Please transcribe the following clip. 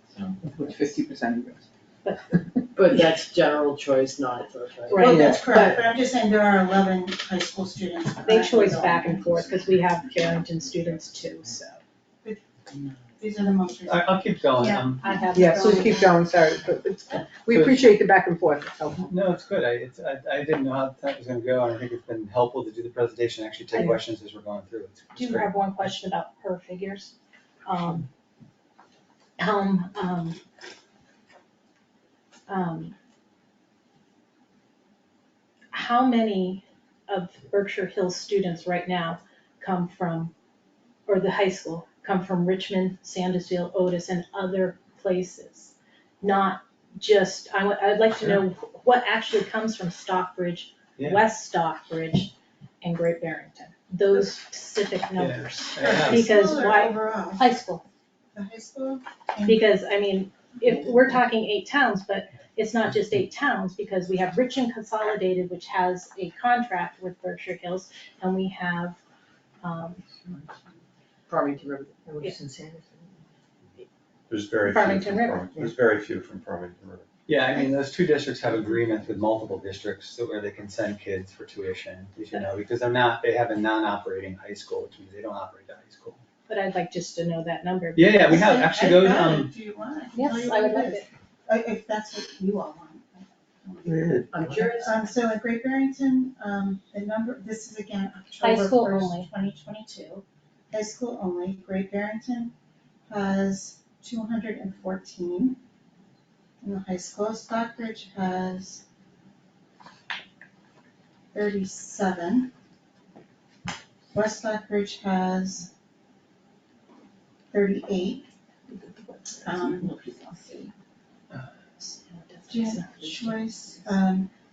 With fifty percent of us. But that's general choice, not for choice. Well, Right, that's yeah, correct, but I'm just saying there are eleven high school students. They currently choice going. back and forth, because we have Carrington students too, so These are the most I, recent. I'll keep going, Yeah. um, I have. Yeah, please keep going, sorry, but it's, we appreciate the back and forth, Oh, it's helpful. no, it's good, I, it's, I, I didn't know how that was gonna go, and I think it's been helpful to do the presentation, actually I take know. questions as we're going through, it's it's Do you great. have one question about her figures? Um, um, um, um, how many of Berkshire Hills students right now come from, or the high school, come from Richmond, Sandusville, Otis, and other places? Not just, I would, I'd like to know what actually comes from Stockbridge, Yeah. West Stockbridge, and Great Barrington, those specific numbers. The Yeah, it's- Because school or why- Overall, High school, the high school and because I mean, if, we're talking eight towns, but it's not just eight towns, because we have Rich and Consolidated, which has a contract with Berkshire Hills, and we have, um, Farmington River. There's very few. Farmington from River. Farming- There's very few from Farmington River. Yeah, I mean, those two districts have agreements with multiple districts so where they can send kids for tuition, as you know, because they're not, they have a non-operating high school, which means they don't operate the high school. but I'd like just to know that number. Yeah, yeah, we have, I- actually I've those, got it, um, Do you want? I can tell Yes, you I what would love is. it. I- If that's what you all want. I'm curious, Um, so at Great Barrington, um, the number, this is again High October school first, only. twenty twenty-two. High school only, Great Barrington has two hundred and fourteen in the high school. Stockbridge has thirty-seven. West Stockbridge has thirty-eight. Um, Jan- choice, um,